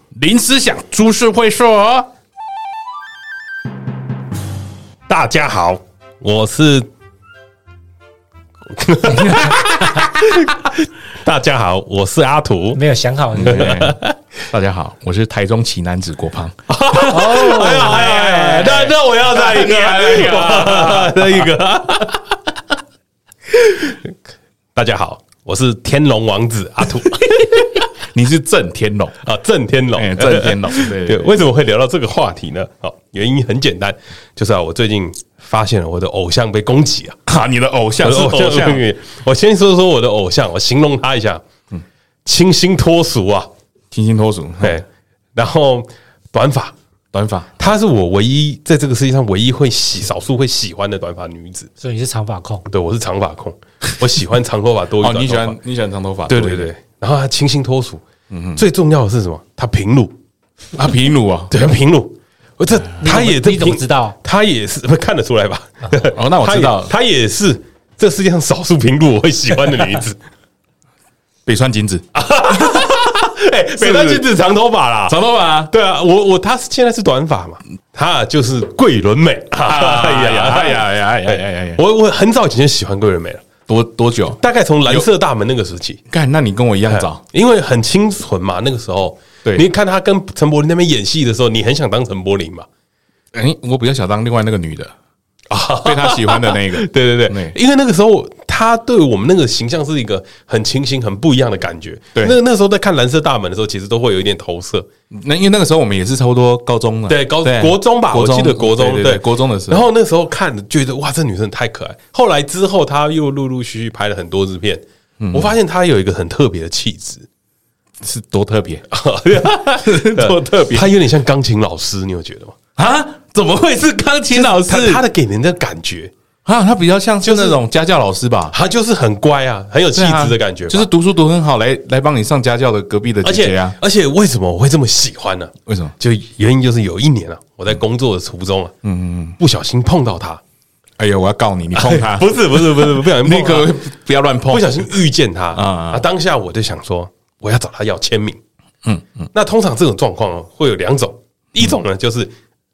林思想株式会所，大家好，我是。 大家好，我是阿图。没有想好，是不是嗯 大家好，我是台中奇男子郭胖。哎呀哎呀哎呀！那那我要再一个，再一个， 再一个。大家好，我是天龙王子阿土你是郑天龙， 啊，郑天龙哎，郑天 龙对对对，对为什么会聊到这个话题呢？好，原因很简单，就是啊，我最近发现了我的偶像被攻击啊。哈，你的偶像我是的偶像，我先说说我的偶像，我形容他一下，嗯清新脱俗啊，清新脱俗，对，然后短发，短发，她是我唯一在这个世界上唯一会喜少数会喜欢的短发女子。所以你是长发控，对，我是长发 控，我喜欢长头发多于哦，短头发。你喜欢你喜欢长头发，对对对，然后她清新脱俗，嗯最重要的是什么？她平乳，啊，皮鲁啊，对，平乳。我呃这她也这你怎么平知道？她也是 不看得出来吧？哦那我 知道了她也她也是这世界上少数平乳我会喜欢的女 子。北川景子，哎，北川景子长头发啦，长头发啊，对啊，我我她现在是短发嘛，她就是桂纶镁。 哎呀呀哎呀！啊呀哎呀哎呀哎哎呀！我我很早以前就喜欢桂纶镁了，多多久？大概从蓝色大门那个时期，哎干，那你跟我一样早，因为很清纯嘛，那个时候，对你看她跟陈柏霖那边演戏的时候，你很想当陈柏霖嘛？哎，我比较想当另外那个女的啊，被他喜欢的那个， 对对对对，因为那个时候她对我们那个形象是一个很清新、很不一样的感觉。对那那时候在看蓝色大门的时候，其实都会有一点投射。那因为那个时候我们也是差不多高中了，对，高国中吧，我记得国中，对对国中的时候，然后那时候看觉得哇，这女生太可爱。后来之后，她又陆陆续续拍了很多支片，我发现她有一个很特别的气质， 是多特别多特别，她有点像钢琴老师，你有觉得吗？ 啊？怎么会是钢琴老她她的给人的感觉，啊，他比较像是那种家教老师吧，她就是很乖啊，很有气对啊质的感觉吧，就是读书读很好，来来帮你上家教的隔壁的而姐姐且啊。而且为什么我会这么喜欢呢？为什么就原因就是有一年啊，我在工作的途中啊，嗯嗯，不小心碰到她，哎呀，我要告你，你碰他，哎不是不是不是，不小心 那碰到她个不要乱碰，啊不小心遇见他啊啊，当下我就想说，我要找他要签名。嗯，那通常这种状况哦，会有两种，一种呢就是，